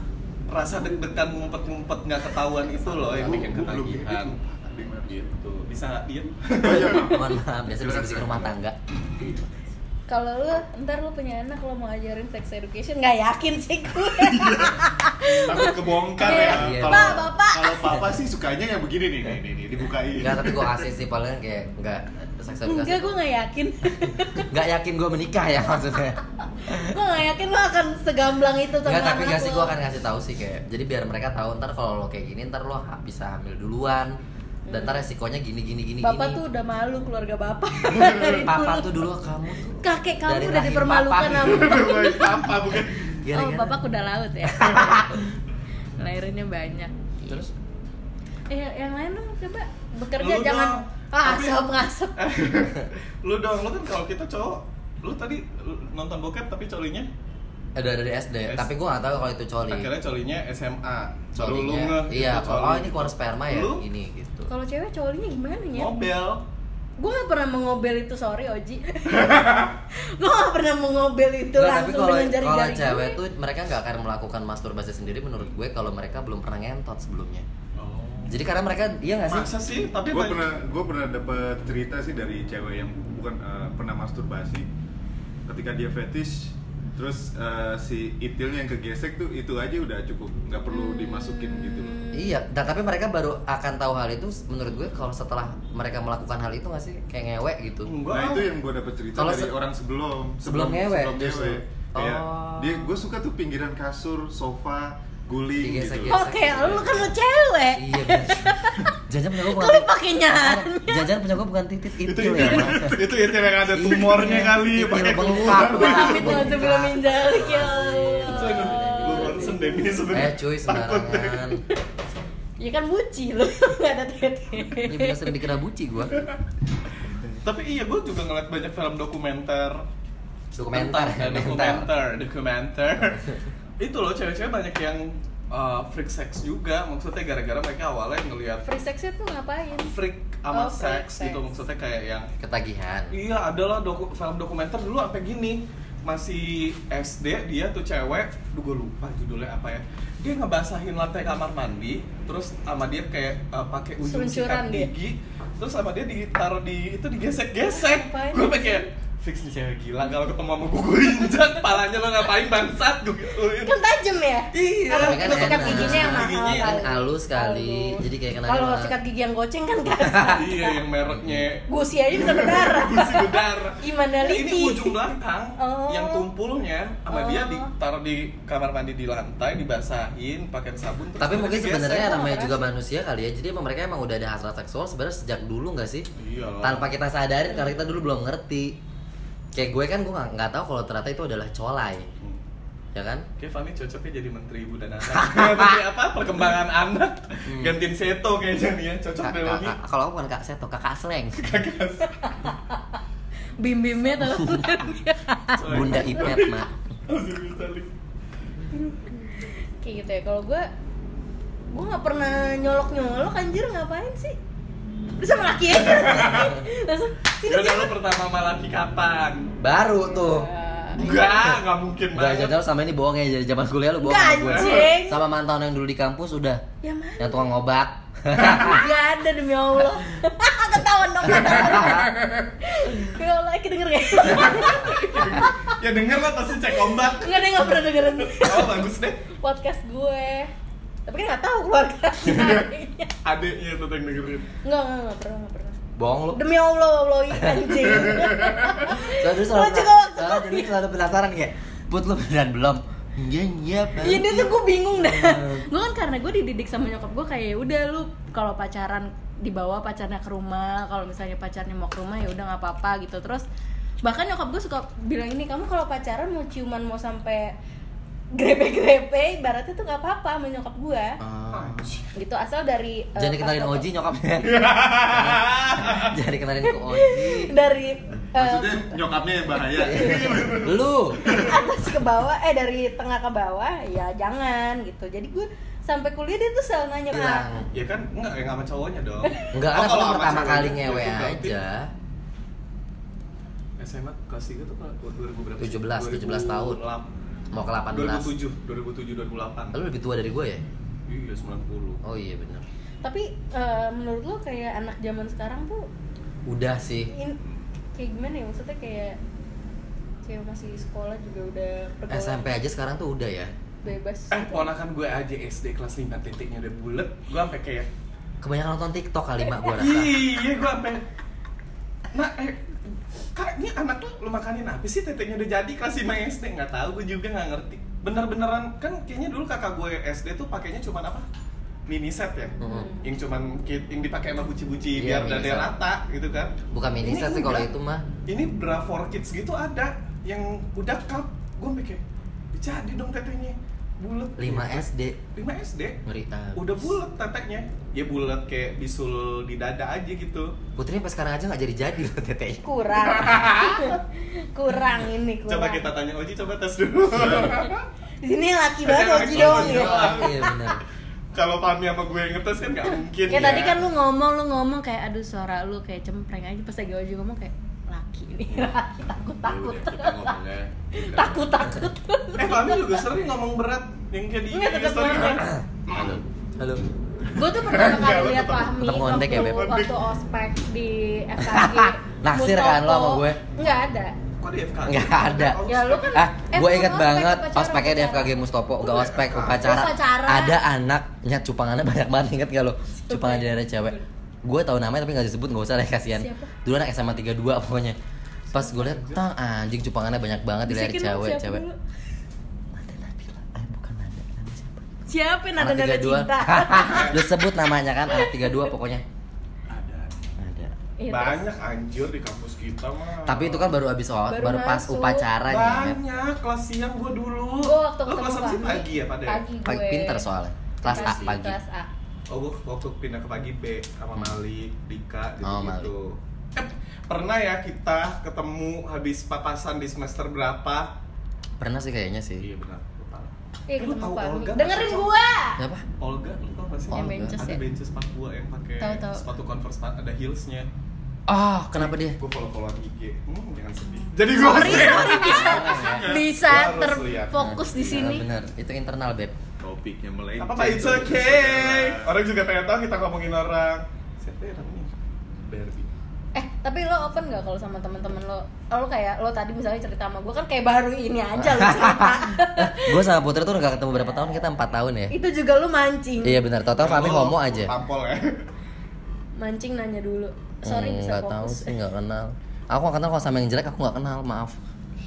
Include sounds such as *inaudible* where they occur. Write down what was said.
rasa deg-degan ngumpet-ngumpet nggak ketahuan itu loh yang bikin ketagihan. gitu bisa nggak diem Oh iya, mohon maaf biasa bisa bisik rumah tangga Kalau lu ntar lu punya anak lo mau ajarin sex education nggak yakin sih gue. *laughs* Takut kebongkar ya. Iya. Kalau Pak, Bapak. kalau papa sih sukanya yang begini nih, nih, nih, nih dibukain. Enggak, tapi gue kasih sih paling kayak enggak seks edukasi Enggak, gue nggak yakin. *laughs* Enggak yakin gue menikah ya maksudnya gue nggak yakin lo akan segamblang itu sama Enggak, tapi anak enggak sih gue akan ngasih tahu sih kayak Jadi biar mereka tahu ntar kalau lo kayak gini ntar lo bisa hamil duluan Dan ntar resikonya gini gini gini Bapak gini tuh udah malu keluarga bapak. *laughs* Dari Papa dulu. tuh dulu kamu tuh kakek kamu dari udah dipermalukan papa. sama *laughs* apa bukan? Oh, bapak kuda laut ya. Lahirinnya banyak. Terus Eh, yang lain dong coba bekerja Lu jangan dong. Ah, Tapi- asap ngasap. lu dong lu kan kalau kita cowok lu tadi lu nonton bokep tapi colinya ada dari SD, S- tapi gue gak tahu kalau itu coli akhirnya colinya SMA lu Colinya, ngeh iya, itu kalau coli. oh ini keluar sperma ya, Lu? ini gitu Kalau cewek cowoknya gimana ya? Ngobel Gue gak pernah mengobel itu, sorry Oji *laughs* Gue gak pernah mengobel itu Nggak, tapi langsung kalau dengan kalau jari-jari cewek gue. tuh mereka nggak akan melakukan masturbasi sendiri menurut gue kalau mereka belum pernah ngentot sebelumnya. Jadi karena mereka iya nggak sih? masa sih tapi Gue pernah gue pernah dapet cerita sih dari cewek yang bukan eh, pernah masturbasi. Ketika dia fetish, terus eh, si itilnya yang kegesek tuh itu aja udah cukup, nggak perlu dimasukin gitu loh. Iya, nah, tapi mereka baru akan tahu hal itu menurut gue kalau setelah mereka melakukan hal itu nggak sih kayak ngewek gitu. Enggak. Nah itu yang gue dapet cerita Kalau dari se- orang sebelum Sebelum ngewe, sebelum justru. ngewe. Kayak Oh. dia gue suka tuh pinggiran kasur, sofa, guling gitu. Digesek-gesek. Oke, lu kan lu cewek Iya. Jajan punya gue bukan. Kali pakai nyahan Jajan punya gue bukan titit itu, itu ya, itu, Mas. itu itu yang ada tumornya kali pakai bengkak. tumor. Amit lo sebelum menjalik ya Itu lu ronsen deh ini sebenarnya Eh cuy deh. sembarangan. Ya kan buci lu, *laughs* gak ada tete Ini bener sering dikira buci gue. tapi iya gue juga ngeliat banyak film dokumenter Dokumenter, dokumenter dokumenter itu loh cewek-cewek banyak yang uh, freak sex juga maksudnya gara-gara mereka awalnya ngelihat Free sexnya tuh ngapain? freak sama Oh, freak seks sex. gitu maksudnya kayak yang Ketagihan. iya adalah doku, film dokumenter dulu sampai gini masih SD dia tuh cewek duh gue lupa judulnya apa ya dia ngebasahin lantai kamar mandi terus sama dia kayak uh, pakai ujung Seluncuran sikat dia. gigi terus sama dia ditaruh di itu digesek-gesek gue kayak fix nih cewek gila kalau ketemu sama gue gue injak palanya lo ngapain bangsat gue gituin Kan tajam ya? iya Kalau Tapi kan sikat giginya yang mahal Giginya kan kali. halus kali. Halus. Jadi kayak kena Kalau sikat gigi yang goceng kan *laughs* kasar iya yang mereknya Gusi aja bisa berdarah *laughs* gusi berdarah Gimana Nah, Liti? ini ujung belakang Oh. yang tumpulnya sama dia Oh. ditaruh di kamar mandi di lantai dibasahin pakai sabun Tapi mungkin sebenarnya namanya juga manusia kali ya. Jadi mereka emang udah ada hasrat seksual sebenarnya sejak dulu nggak sih? Iya. Tanpa kita sadarin karena kita dulu belum ngerti. Kayak gue kan gue nggak nggak tahu kalau ternyata itu adalah colai, Hmm. ya kan? Kayak Fami cocoknya jadi menteri ibu dan anak. *laughs* Menteri apa? Perkembangan anak. Hmm. Gantiin Seto kayaknya nih ya. Cocok Kak- deh kak- kalau aku bukan kak Seto, kakak *laughs* Sleng, Bim-bimnya tuh Bunda Ipet mak. Kayak gitu ya, kalau gue Gue gak pernah nyolok-nyolok anjir ngapain sih? Udah sama laki aja *laughs* Langsung, sini Udah sini lu pertama sama laki kapan? Baru tuh. Enggak, enggak mungkin Enggak banget. jadal sama ini bohong ya dari zaman kuliah lu bohong sama gue. anjing. Sama mantan yang dulu di kampus udah Ya mana? yang tukang obat. Gak ada demi Allah *laughs* Ketahuan dong Ya Allah, *laughs* Eki denger gak? Ya denger lah pasti cek ombak. Enggak deh, gak pernah dengerin Oh, bagus deh. podcast gue Tapi kan gak tau keluarga *laughs* Adeknya tuh yang dengerin. Enggak, enggak, enggak pernah, enggak pernah bohong lu. Demi Allah, Allah, anjing *laughs* Soalnya dulu selalu, juga waktu soalnya dulu selalu penasaran kayak, Put lu beneran belum? Iya, iya, Pak." Iya dia tuh gue bingung dah. gue kan karena gue dididik sama nyokap gue kayak "Ya udah lu kalau pacaran dibawa pacarnya ke rumah, kalau misalnya pacarnya mau ke rumah ya udah nggak apa-apa gitu. Terus bahkan nyokap gue suka bilang ini kamu kalau pacaran mau ciuman mau sampai grepe-grepe ibaratnya tuh nggak apa-apa sama nyokap gue Ah. gitu asal dari eh, dikenalin pas foto- Oji nyokapnya. *laughs* Jangan dikenalin ke Oji. dari eh, Maksudnya nyokapnya yang bahaya. *laughs* Lu. atas ke bawah eh dari tengah ke bawah ya jangan gitu jadi gue sampai kuliah dia tuh selalu nanya Bilang. "Ah, Ya kan enggak yang sama cowoknya dong. Enggak, Oh, kalau pertama kali ngewe aja. SMA kelas 3 tuh kalau 2000 berapa? 17, 17 tahun. Mau ke 18. 2007, 2007 2008. Lu lebih tua dari gue ya? Iya, 90. Oh iya bener. tapi eh, menurut lo kayak anak zaman sekarang tuh Udah sih. in- kayak gimana ya maksudnya kayak kayak masih sekolah juga udah pergaulan SMP aja sekarang tuh udah ya. bebas Eh, ponakan gue aja SD kelas 5 titiknya udah bulet, gue sampai kayak Kebanyakan nonton TikTok kali mak gua rasa. Iya, gue sampai Nah, eh Kak, ini anak lu, lu makanin apa sih teteknya udah jadi kelas 5 SD? Nggak tahu, gue juga nggak ngerti Bener-beneran, kan kayaknya dulu kakak gue SD tuh pakainya cuman apa? Mini set ya? Mhm. Yang cuman, yang dipakai sama buci-buci Iya, biar dada rata gitu kan Bukan mini Ini set sih kalau itu mah. Ini bra for kids gitu ada Yang udah cup Gue kayak, jadi dong tetenya Bulet 5 SD 5 SD? ngeri ah. udah bulat teteknya ya bulat kayak bisul di dada aja gitu Putri sampai sekarang aja nggak jadi jadi loh tetenya. kurang *laughs* kurang ini kurang coba kita tanya Oji coba tes dulu di sini yang laki banget Oji doang ya. Iya benar. kalau Fahmi sama gue yang ngetes kan nggak mungkin kayak ya. tadi kan lu ngomong lu ngomong kayak aduh suara lu kayak cempreng aja pas lagi Oji ngomong kayak nih *laughs* laki takut takut Ya udah, ngomongnya *laughs* takut takut eh Fahmi juga sering ngomong berat yang kayak di story kan Halo. Halo. gue tuh pertama Enggak, kali lihat Fahmi tetep ngondek ya, waktu, Beb? waktu ospek di FKG Naksir kan lo sama gue? nggak ada kok di FKG Nggak ada. Ya, lu kan- Ah, Eh, gue inget banget pakai di. FKG Mustopo, gak Oh, ospek, upacara. Ada anak, nyat cupangannya banyak banget inget gak lo? Cupangan di daerah cewek. Gue tahu namanya tapi gak disebut, gak usah deh kasihan. Dulu anak SMA 32 pokoknya. Pas gue liat, tang anjing cupangannya banyak banget di daerah Bisikin dong, cewek, siapa cewek. Nabila, eh bukan siapa? siapa nada 32. cinta *laughs* Lu sebut namanya kan, anak 32 pokoknya. ada Ada. Iya, banyak anjir di kampus kita mah Tapi itu kan baru habis baru, Baru baru pas masuk. upacara nih. kan. banyak kelas siang gue dulu gue waktu Lu ketemu pagi ya pada ya? pagi gue Pagi pinter soalnya. Kelas A Pagi, pagi. kelas A Oh, gue waktu pindah ke pagi B sama Malik, Dika gitu Oh, gitu. Malik. Eh, pernah ya kita ketemu habis papasan di semester berapa? Pernah sih kayaknya sih. Iya benar. Iya Lu ketemu tahu Olga dengerin gua Siapa? Olga, lu tau gak sih? Yang benches ada ya? benches Papua yang pakai sepatu converse ada heelsnya. Oh, kenapa dia? Gue follow followan IG. Hmm, jangan sedih. Jadi gue sorry sorry bisa bisa Gua terfokus di sini bener, itu internal beb. Topiknya melenceng Apa it's okay. Orang juga pengen tahu kita ngomongin orang. Siapa ya namanya? Barbie. eh tapi lo open nggak kalau sama teman-teman lo lo kayak lo tadi misalnya cerita sama gue kan kayak baru ini aja lo cerita *laughs* *laughs* Gue sama Putri tuh udah gak ketemu berapa tahun, kita empat tahun ya. itu juga lo mancing Iya benar, total Fahmi Kalau homo aja. Tampol ya. mancing nanya dulu sorry Hmm, bisa nggak tahu fokus sih, nggak kenal. Aku nggak kenal kalau sama yang jelek aku nggak kenal, maaf.